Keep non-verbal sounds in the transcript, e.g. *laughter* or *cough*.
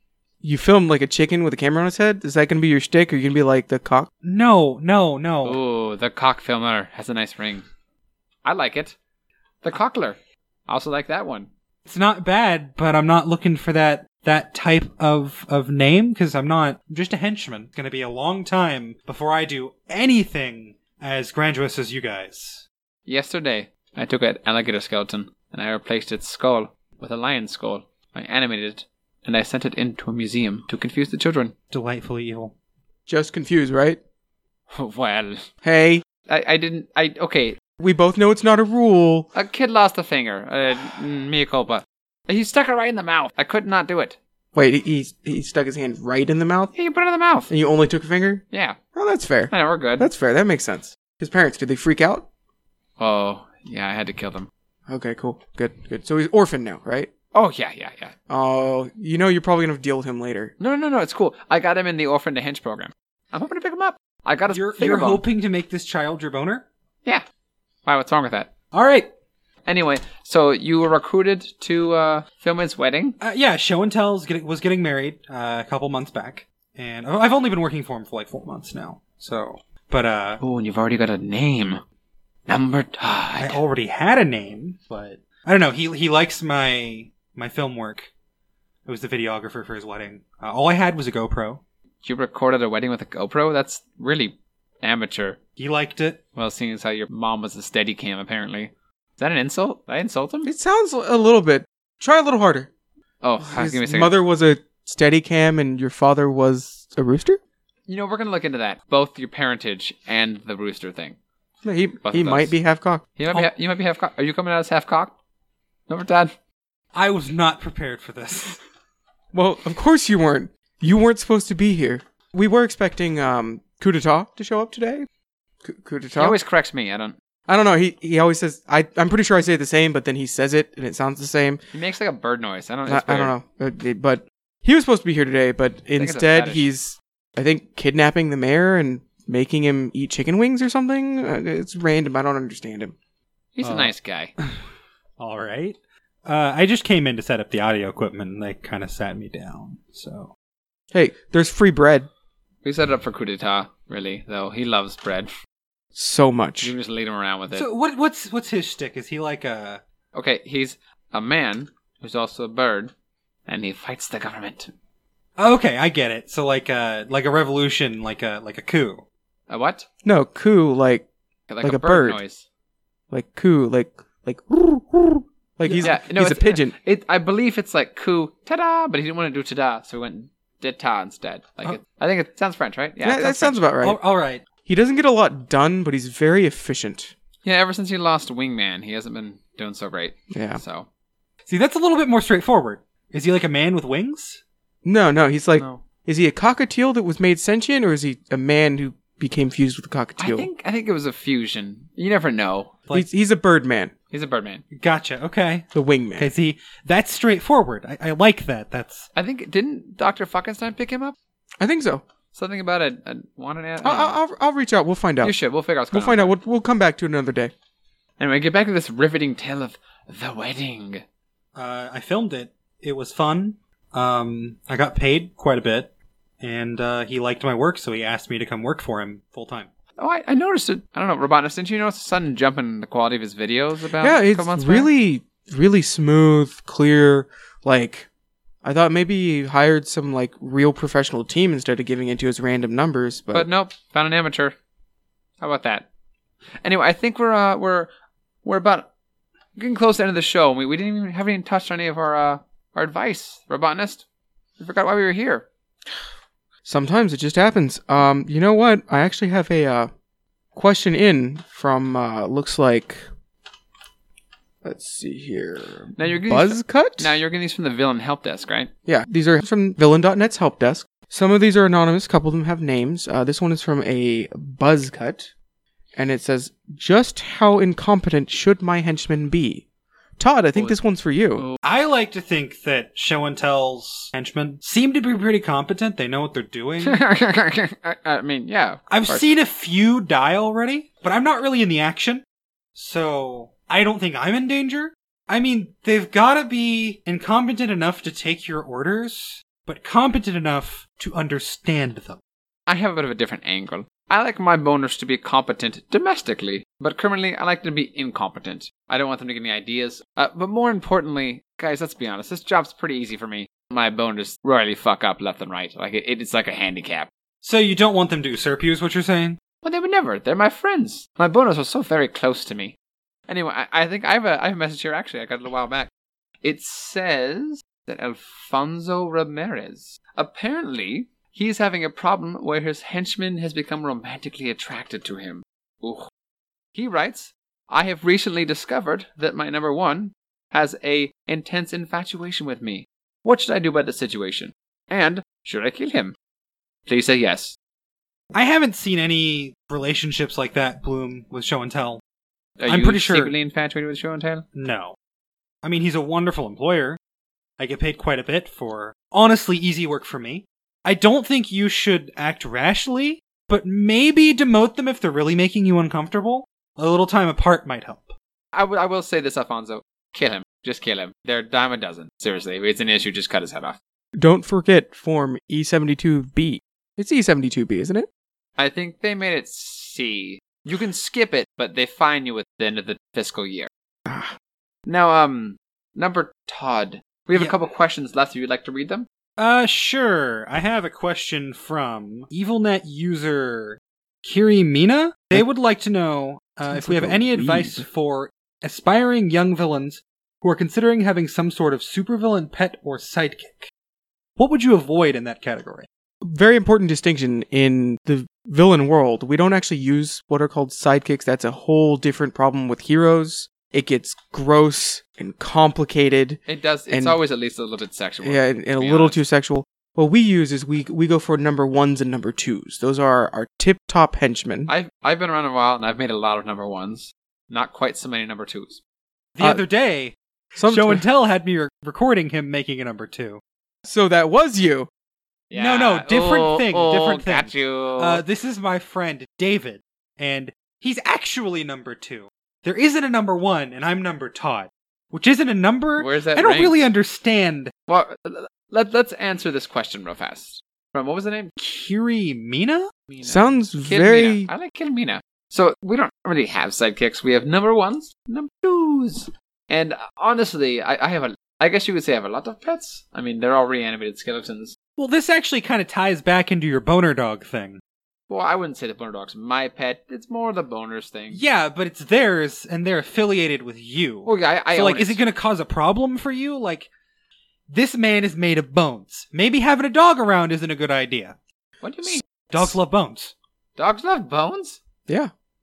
you filmed like a chicken with a camera on its head? Is that gonna be your shtick, or you gonna be like the cock? No, no, no. Ooh, the cock filmer has a nice ring. I like it. The cockler. I also like that one. It's not bad, but I'm not looking for that that type of of name because I'm not I'm just a henchman. It's going to be a long time before I do anything as grandiose as you guys. Yesterday, I took an alligator skeleton and I replaced its skull with a lion's skull. I animated it and I sent it into a museum to confuse the children. *laughs* Delightfully evil. Just confused, right? well, Hey, I, I didn't. I okay. we both know it's not a rule. A kid lost a finger. Uh, mm, mea culpa. He stuck it right in the mouth. I could not do it. Wait, he he stuck his hand right in the mouth, He put it in the mouth. and you only took a finger? Yeah. Oh, that's fair. I know, we're good. That's fair. That makes sense. His parents did they freak out? Oh, yeah. I had to kill them. Okay, cool, good, good. So he's orphan now, right? Oh yeah, yeah, yeah. Oh, you know you're probably gonna deal with him later. No, no, no, it's cool. I got him in the Orphan to Hinge program. I'm hoping to pick him up. I got his You're finger you're bone. hoping to make this child your boner? Yeah. Wow, what's wrong with that? All right. Anyway, so you were recruited to uh, film his wedding. Uh, yeah, Show and Tell's getting, was getting married uh, a couple months back, and I- I've only been working for him for like four months now. So, but uh, Oh, and you've already got a name. Number I Todd. already had a name, but I don't know. He he likes my my film work, I was the videographer for his wedding. Uh, all I had was a GoPro. You recorded a wedding with a GoPro? That's really amateur. He liked it. Well, seeing as how your mom was a steady cam, apparently. Is that an insult? Did I insult him? It sounds a little bit. Try a little harder. Oh, give me a His second. mother was a steady cam and your father was a rooster? You know, we're going to look into that. Both your parentage and the rooster thing. No, he Both he of might those. be half cocked. You Oh. might be, ha- you might be half cocked. Are you coming out as half cocked? Remember, Dad? I was not prepared for this. *laughs* Well, of course you weren't. You weren't supposed to be here. We were expecting um coup d'etat to show up today. Coup, coup He d'etat. always corrects me. I don't. I don't know. He he always says I I'm pretty sure I say it the same, but then he says it and it sounds the same. He makes like a bird noise. I don't. I, it's I Oh, weird. don't know. But- But he was supposed to be here today, but it's a instead fetish. he's I think kidnapping the mayor and making him eat chicken wings or something. Uh, It's random. I don't understand him. He's a Uh, nice guy. All right. Uh, I just came in to set up the audio equipment, and they kind of sat me down. So Hey, there's free bread We set it up for coup d'état, really. Though he loves bread. so much. You can just lead him around with it. So what what's what's his shtick? Is he like a okay, he's a man who's also a bird, and he fights the government. oh, okay? I get it. So like a like a revolution, like a like a coup. A what? No, coup like Like a bird. noise. like coo like like *laughs* like he's Yeah, no, he's a it's- pigeon. It, I believe it's like coup ta-da, but he didn't want to do ta-da, so he went deta instead. Like Oh. it, I think it sounds French, right? that, it that French. sounds about right. All, all right. Oh, He doesn't get a lot done, but he's very efficient. Yeah, ever since he lost Wingman, he hasn't been doing so great. Yeah. So See, that's a little bit more straightforward. Is he like a man with wings? No, no, he's like no. is he a cockatiel that was made sentient or is he a man who became fused with a I cockatiel? think I think it was a fusion. You never know. Like, he's, he's a bird man, He's a birdman. gotcha. Okay. the wingman. Okay. See, that's straightforward. I, I like that. That's I think didn't Doctor Frankenstein pick him up? I think so. Something about a, a wanted ad. I'll, I'll, I'll- I'll reach out. We'll find out. You should. We'll figure out. What's We'll going on. find out. We'll, we'll come back to it another day. Anyway, get back to this riveting tale of the wedding. uh, I filmed it. It was fun. Um, I got paid quite a bit, and uh, he liked my work, so he asked me to come work for him full time. Oh, I, I noticed it. I don't know, Robotnik, didn't you notice a sudden jump in the quality of his videos about yeah, a couple it's months back? really, really smooth, clear. Like, I thought maybe he hired some like real professional team instead of giving it to his random numbers. But, But nope, found an amateur. How about that? Anyway, I think we're uh, we're we're about getting close to the end of the show. and We we didn't even haven't even touched on any of our uh, our advice, Robotnist. We forgot why we were here. sometimes it just happens. Um, you know what? I actually have a uh, question in from uh, looks like. Let's see here. Now you're getting Buzz cut. Now you're getting these from the villain help desk, right? Yeah, these are from villain.net's help desk. Some of these are anonymous, a couple of them have names. Uh, this one is from a buzz cut, and it says, Just how incompetent should my henchman be? Todd, I think Oh, this one's for you. oh. I like to think that show and tell's henchmen seem to be pretty competent. They know what they're doing. *laughs* I, *laughs* I mean, yeah. of I've course. seen a few die already, but I'm not really in the action, so I don't think I'm in danger. I mean, they've got to be incompetent enough to take your orders, but competent enough to understand them. I have a bit of a different angle. I like my boners to be competent domestically, but criminally, I like them to be incompetent. I don't want them to get any ideas. Uh, but more importantly, guys, let's be honest, this job's pretty easy for me. My boners royally fuck up left and right. Like, it, it's like a handicap. So you don't want them to usurp you, is what you're saying? But they would never. They're my friends. My boners are so very close to me. Anyway, I, I think I have, a, I have a message here, actually. I got it a while back. It says that Alfonso Ramirez. Apparently, he's having a problem where his henchman has become romantically attracted to him. Ooh. He writes, I have recently discovered that my number one has a intense infatuation with me. What should I do about the situation? And should I kill him? Please say yes. I haven't seen any relationships like that bloom with show and tell. Are I'm you pretty sure- secretly infatuated with show and tell? No. I mean, he's a wonderful employer. I get paid quite a bit for honestly easy work for me. I don't think you should act rashly, but maybe demote them if they're really making you uncomfortable. A little time apart might help. I will- I will say this, Alfonso. Kill him. Just kill him. They're a dime a dozen. Seriously, if it's an issue, just cut his head off. Don't forget Form E E72B. It's E E72B, isn't it? I think they made it C. You can skip it, but they fine you at the end of the fiscal year. Ah. Now, um, number Todd, We have Yeah. a couple questions left. If you'd like to read them, Uh, sure. I have a question from EvilNet user Kirimina. They would like to know uh, Sounds if we like have a any advice weeb. for aspiring young villains who are considering having some sort of supervillain pet or sidekick. What would you avoid in that category? very important distinction in the villain world. We don't actually use what are called sidekicks. That's a whole different problem with heroes. It gets gross and complicated. it does. It's And- always at least a little bit sexual. Yeah, and, and a be little honest. too sexual. What we use is we we go for number ones and number twos. Those are our tip top henchmen. I've I've been around a while and I've made a lot of number ones. Not quite so many number twos. The Uh, other day, Some- Show and Tell had me re- recording him making a number two. *laughs* so that was you. No, no, different thing, different thing. Oh, Got you. Oh. Uh, this is my friend David, and he's actually number two. There isn't a number one, and I'm number Todd, which isn't a number. Where's that? I don't ranked? really understand Well, let, let's answer this question real fast. From what was the name? Kirimina? Sounds Kid very. Mina. I like Kilmina. So we don't really have sidekicks. We have number ones, number twos, and honestly, I, I have a. I guess you could say I have a lot of pets. I mean, they're all reanimated skeletons. Well, this actually kind of ties back into your boner dog thing. Well, I wouldn't say the boner dog's my pet. It's more the boners thing. Yeah, but it's theirs, and they're affiliated with you. Well, yeah, I, I so, like, own is it going to cause a problem for you? Like, this man is made of bones. Maybe having a dog around isn't a good idea. What do you mean? Dogs love bones. Dogs love bones. Yeah,